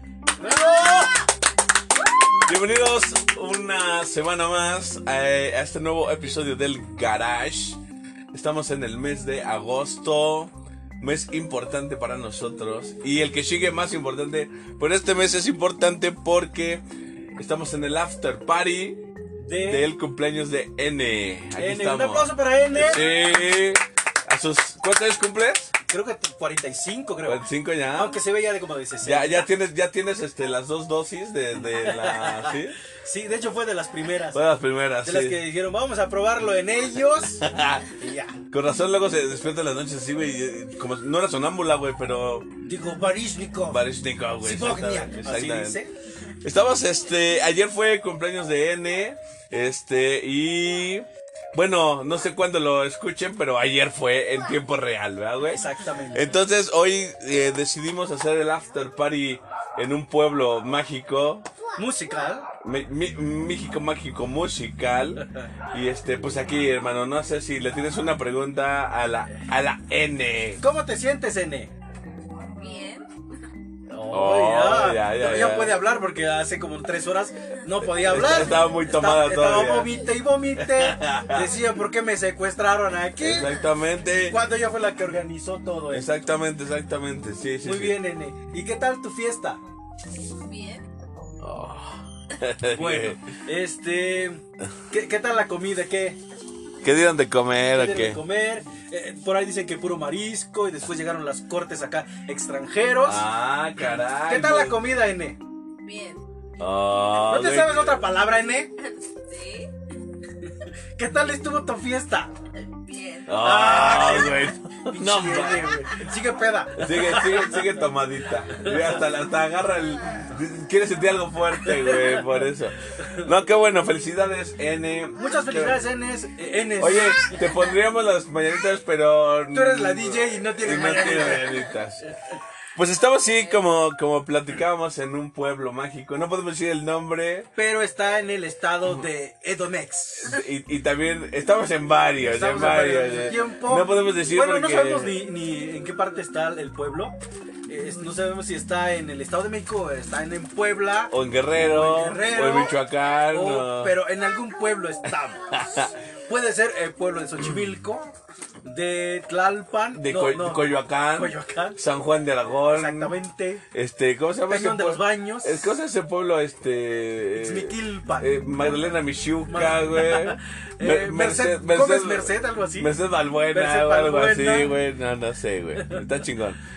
Bienvenidos una semana más a, a este nuevo episodio del Garage. Estamos en el mes de agosto, mes importante para nosotros y el que sigue más importante, pero este mes es importante porque estamos en el after party De, del cumpleaños de N. Aquí N. estamos. Un aplauso para N. Sí. A sus, ¿Cuántos años cumples? Creo que t- 45, creo. 45 ya. Aunque se ve ya de como de 60. Ya, ya tienes, ya tienes este, las dos dosis de, de la. ¿Sí? Sí, de hecho fue de las primeras. Fue las primeras, de las sí. que dijeron, vamos a probarlo en ellos. y ya. Con razón luego se despierta en las noches así, güey. y- y Como no era sonámbula, güey, pero. Dijo Barishnikov. Barishnikov, güey. Sibogniak. exactamente, Así exactamente. dice. Estamos, este, ayer fue cumpleaños de N, este, y bueno, no sé cuándo lo escuchen, pero ayer fue en tiempo real, ¿verdad, güey? Exactamente. Entonces, hoy eh, decidimos hacer el after party en un pueblo mágico, Musical. me- mi- México mágico musical, y este, pues aquí, hermano, no sé si le tienes una pregunta a la, a la N. ¿Cómo te sientes, N? Bien. Oh, Ay, ya, ya, Todavía ya. puede hablar porque hace como tres horas no podía hablar. Está- estaba muy tomada Estaba- todavía. Estaba vomite y vomite. Decía, ¿por qué me secuestraron aquí? Exactamente. Cuando ella fue la que organizó todo esto. Exactamente, exactamente, sí, sí. Muy sí. bien, Nene. ¿Y qué tal tu fiesta? Bien. Bueno, este. ¿qué, qué tal la comida? ¿Qué? ¿Qué dieron de comer ¿Qué o de qué? comer? Eh, por ahí dicen que puro marisco y después llegaron las cortes acá extranjeros. Ah, caray. ¿Qué tal la güey. comida, Nene? Bien. Ah, ¿No te güey. sabes otra palabra, Nene? Sí. ¿Qué tal estuvo tu fiesta? Bien. Ah, güey. No, Pinche ma- Nene, güey. Sigue peda. Sigue, sigue, sigue tomadita. Güey, hasta, la- hasta agarra el. Quiere sentir algo fuerte, güey, por eso. No, qué bueno, felicidades, N. Muchas felicidades, Enes. Eh, Enes. Oye, te pondríamos las mañanitas, pero. Tú eres la DJ y no Y tienes no mañana. tiene mañanitas. Pues estamos así como, como platicábamos en un pueblo mágico. No podemos decir el nombre. Pero está en el estado de Edomex. Y, y también estamos en varios, Estamos en en varios. varios eh. tiempo. No podemos decir Bueno, porque- no sabemos ni, ni en qué parte está el pueblo. Eh, no sabemos si está en el Estado de México, está en, en Puebla, O en Guerrero, o en, Guerrero, Michoacán. o- o- pero en algún pueblo estamos. Puede ser el pueblo de Xochimilco, de Tlalpan, de no, Co- no, Coyoacán, Coyoacán. San Juan de Aragón. exactamente. Este, ¿cómo se llama Peñón de pue- los Baños. Es cosa ese pueblo, este. eh, Ixmiquilpan. eh, Magdalena Michuca, Mar- güey. Eh, Mer- Merced- Gómez Merced, algo así. Merced Balbuena, Merced o algo Balbuena. así, güey. No, no sé, güey. Está chingón.